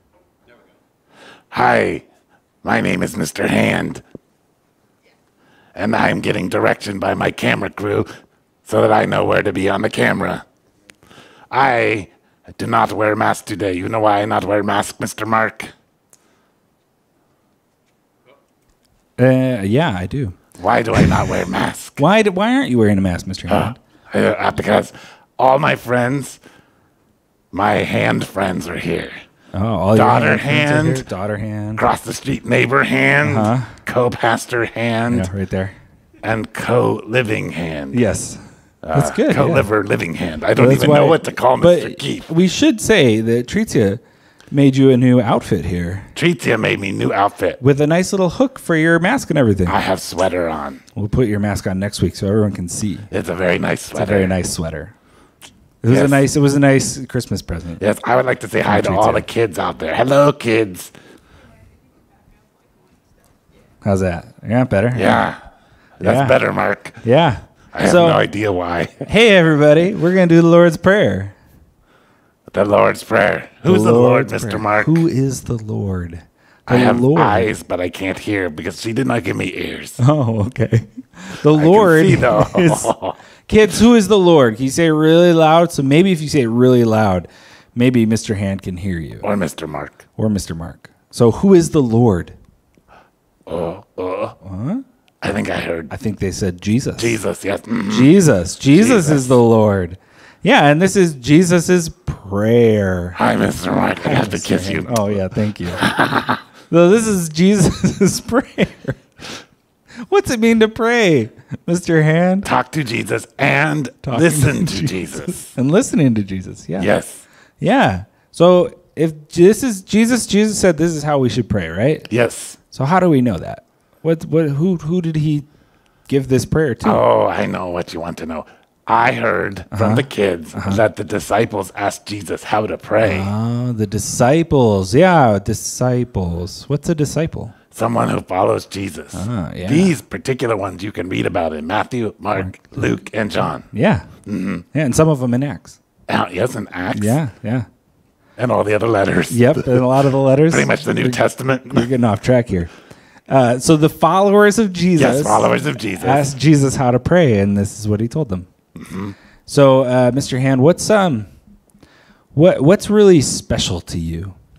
Hi, my name is Mr. Hand. And I'm getting direction by my camera crew so that I know where to be on the camera. I do not wear mask today. You know why I not wear mask, Mr. Mark? Uh, yeah, I do. Why do I not wear mask? Why? Do, why aren't you wearing a mask, Mister Hand? Uh, because all my friends, my hand friends are here. oh, all your daughter here? hand. daughter hand. cross the street neighbor hand, Uh-huh. co-pastor hand, Yeah, right there. and co-living hand. Yes, that's Uh, good. Co-liver living hand. I don't That's even know what to call Mr. Keith. We should say that Tritia made you a new outfit here Tritia made me new outfit. with a nice little hook for your mask and everything. I have sweater on. We'll put your mask on next week so everyone can see. It's a very nice It's sweater. a very nice sweater. It was a nice. It was a nice Christmas present. Yes, I would like to say hi to all the kids out there. Hello, kids. How's that? Yeah, better. Yeah, that's Yeah. better, Mark. Yeah. I have so, no idea why. hey everybody, we're gonna do the Lord's Prayer. The Lord's Prayer. Who's the, Lord, Lord's Mr. Mark? Who is the Lord? The I have Lord. eyes, but I can't hear because she did not give me ears. Oh, okay. The I Lord is kids. Who is the Lord? Can you say it really loud? So maybe if you say it really loud, maybe Mr. Hand can hear you or Mr. Mark. or Mr. Mark. So who is the Lord? Oh, oh. I think I heard I think they said Jesus. Jesus. Yes. mhm. Jesus. Jesus, Jesus. is the Lord. Yeah, and this is Jesus's prayer. Hi, Mr. Mark. I have to kiss you. Oh yeah, thank you. so this is Jesus' prayer. What's it mean to pray, Mr. Hand? Talk to Jesus and Talking listen to to Jesus. And listening to Jesus. Yeah. Yes. Yeah. So if this is Jesus, Jesus said this is how we should pray, right? Yes. So how do we know that? What what who who did he give this prayer to? Oh, I know what you want to know. I heard Uh-huh. from the kids that the disciples asked Jesus how to pray. Oh, the disciples. Yeah, disciples. What's a disciple? Someone who follows Jesus. Ah, yeah. These particular ones you can read about in Matthew, Mark, Luke, and John. Yeah. Yeah, and some of them in Acts. Uh, yes, and Acts. Yeah, yeah. And all the other letters. Yep, and a lot of the letters. Pretty much the New Testament. You're getting off track here. Uh, so the followers of Jesus, yes, followers of Jesus. asked Jesus how to pray, and this is what he told them. So, uh, Mr. Hand, what's um, what what's really special to you?